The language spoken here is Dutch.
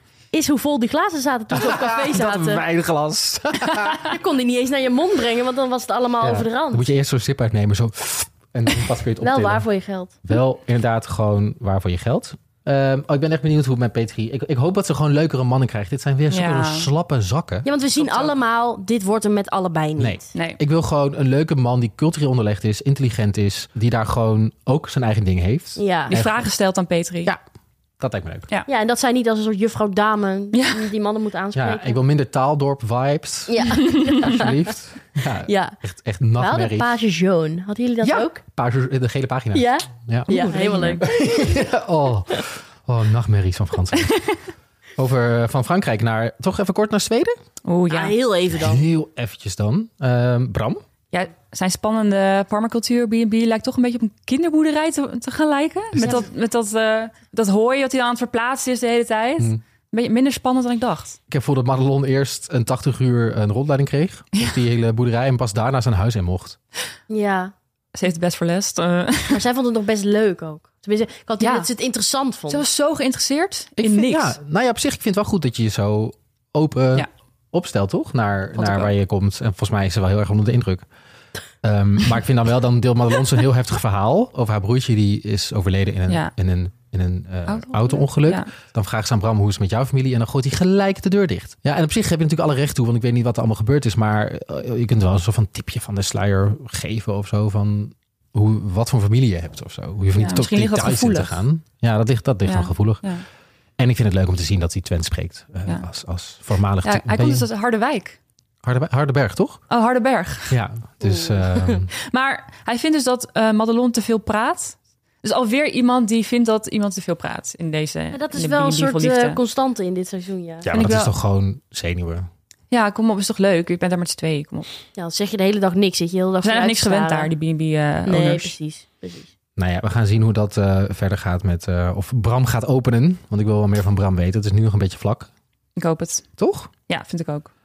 is hoe vol die glazen zaten toen ze op café Dat zaten. wijnglas. Je kon die niet eens naar je mond brengen, want dan was het allemaal Ja. over de Dan rand. moet je eerst zo'n sip uitnemen. Zo, en dan pas weer het Wel optillen. waar voor je geld. Wel inderdaad gewoon waar voor je geld. Ehm, oh, ik ben echt benieuwd hoe het met Petri... Ik, ik hoop dat ze gewoon leukere mannen krijgt. Dit zijn weer zulke Ja. slappe zakken. Ja, want we zien Klopt ook. allemaal, dit wordt hem met allebei niet. Nee. Nee. Ik wil gewoon een leuke man die cultureel onderlegd is, intelligent is, die daar gewoon ook zijn eigen ding heeft. Ja. Die Echt. vragen stelt aan Petri. Ja. Dat lijkt me leuk. ja, en dat zij niet als een soort juffrouw-dame Ja. die mannen moet aanspreken. Ja, ik wil minder taaldorp vibes, Ja, alsjeblieft. Ja, ja. echt, echt We hadden nachtmerries. Page Joan. Hadden jullie dat Ja. ook? Page- de gele pagina. Ja? Ja. Ja, Oeh, helemaal leuk. Oh, oh nachtmerries van Frankrijk. Over eh, van Frankrijk naar, toch even kort naar Zweden? Oeh, Ja, ja. Ah, heel even dan. Heel eventjes dan. Ehm, Bram? ja. Zijn spannende permacultuur B&B lijkt toch een beetje op een kinderboerderij te, te gaan lijken. Met dat, met dat, eh, dat hooi dat hij aan het verplaatsen is de hele tijd. Hmm. Een beetje minder spannend dan ik dacht. Ik heb voor dat Madelon eerst een 80 uur een rondleiding kreeg. Op die hele boerderij en pas daarna zijn huis in mocht. Ja. Ze heeft het best verlest. Eh Maar zij vond het nog best leuk ook. Tenminste, ik had die Ja. dat ze het interessant vond. ze was zo geïnteresseerd Ik in vind- niks. Ja, nou ja, op zich, ik vind het wel goed dat je je zo open Ja. opstelt, toch? Naar, ik naar ook. waar je komt. En volgens mij is ze wel heel erg onder de indruk. Ehm, maar ik vind dan wel, dan deelt Madelon zo'n heel heftig verhaal over haar broertje. Die is overleden in een, Ja. in een, in een eh, Auto-ongeluk. auto-ongeluk. Ja. Dan vraagt ze aan Bram hoe is het met jouw familie. En dan gooit hij gelijk de deur dicht. Ja, en op zich heb je natuurlijk alle recht toe. Want ik weet niet wat er allemaal gebeurd is. Maar eh, je kunt wel een soort van tipje van de sluier geven of zo. Van hoe, wat voor familie je hebt of zo. Je hoeft Ja, niet tot misschien ligt dat details in te gevoelig. gaan. Ja, dat ligt, dat ligt Ja. wel gevoelig. Ja. En ik vind het leuk om te zien dat hij Twent spreekt. eh, Ja. als, als voormalig... Ja, hij Ben komt je- dus uit Harderwijk. Harderbe- Hardenberg, toch? Oh, Harderberg. Ja, dus... ehm, Maar hij vindt dus dat eh Madelon te veel praat. Dus alweer iemand die vindt dat iemand te veel praat in deze. Ja, dat in is de wel een B&B vol soort liefde. eh, constante in dit seizoen, ja. ja, ik maar dat is wel- toch gewoon zenuwen? Ja, kom op, is toch leuk? Je bent daar met z'n tweeën, kom op. We Ja, dan zeg je de hele dag niks. Zit je de hele dag zijn nog vooruit niks te gewend daar, staren. die eh, B&B-owners. Nee, precies. precies. Nou ja, we gaan zien hoe dat eh, verder gaat met... eh, of Bram gaat openen. Want ik wil wel meer van Bram weten. Het is nu nog een beetje vlak. Ik hoop het. Toch? Ja, vind ik ook.